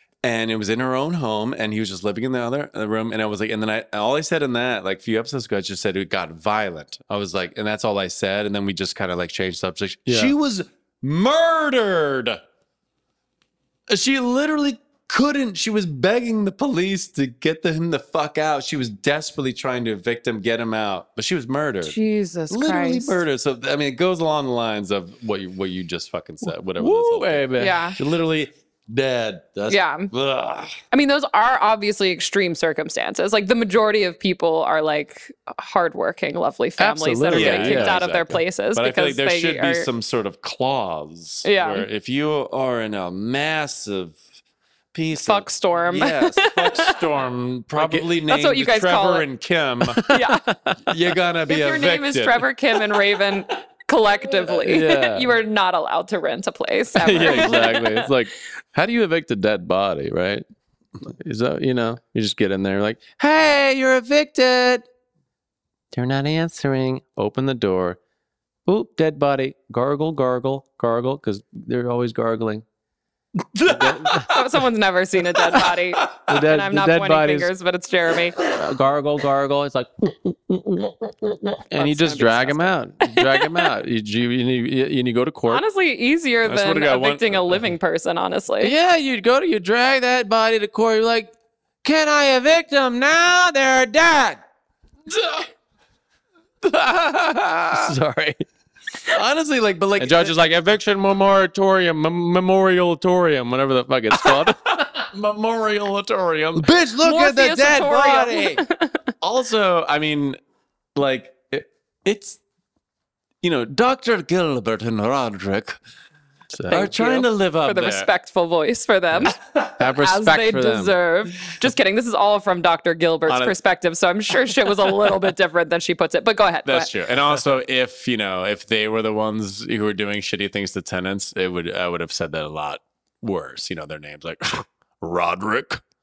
and it was in her own home and he was just living in the other the room and i was like and then i all i said in that like a few episodes ago i just said it got violent i was like and that's all i said and then we just kind of like changed subject Yeah. she was murdered she literally couldn't. She was begging the police to get the, him the fuck out. She was desperately trying to evict him, get him out, but she was murdered. Jesus Literally Christ. murdered. So I mean, it goes along the lines of what you, what you just fucking said. Whatever. this Woo, whole thing. baby. Yeah. You're literally dead. That's, Yeah. Ugh. I mean, those are obviously extreme circumstances. Like the majority of people are like hardworking, lovely families that are Absolutely. getting Yeah, kicked yeah, out of their exactly. places But I because feel like there they should are. be some sort of clause. Yeah. Where if you are in a massive piece of- Fuck storm. Yes, fuck storm. Probably named That's what you guys Trevor call it. and Kim. yeah. You're gonna be if your evicted. name is Trevor, Kim, and Raven collectively, Yeah. you are not allowed to rent a place ever. yeah, exactly. It's like, how do you evict a dead body, right? Is that you know, you just get in there like, hey, you're evicted. They're not answering. Open the door. Oop, dead body. Gargle, gargle, gargle, because they're always gargling. So- Someone's never seen a dead body. The dead, and I'm the not dead pointing bodies fingers, but it's Jeremy. uh, gargle, gargle. It's like, and gonna you be just drag them out. Drag them out. You, you, and you, and you go to court. Honestly, easier I swear than to God, one- evicting a living person, honestly. Yeah, you'd go to you drag that body to court. You're like, can I evict them now? They're dead. Sorry. Honestly, like, but like, And judge is like eviction moratorium, mem- memorialatorium, whatever the fuck it's called. memorialatorium. Bitch, look Morpheus Auditorium. also, I mean, like, it, it's you know, Doctor Gilbert and Roderick are Thank trying you to live up for the there. respectful voice for them Have as respect they for them. deserve. Just kidding. This is all from Dr. Gilbert's On a- perspective, so I'm sure shit was a little bit different than she puts it. But go ahead. go That's ahead. true. And also, if you know, if they were the ones who were doing shitty things to tenants, it would I would have said that a lot worse. You know, their names like Roderick,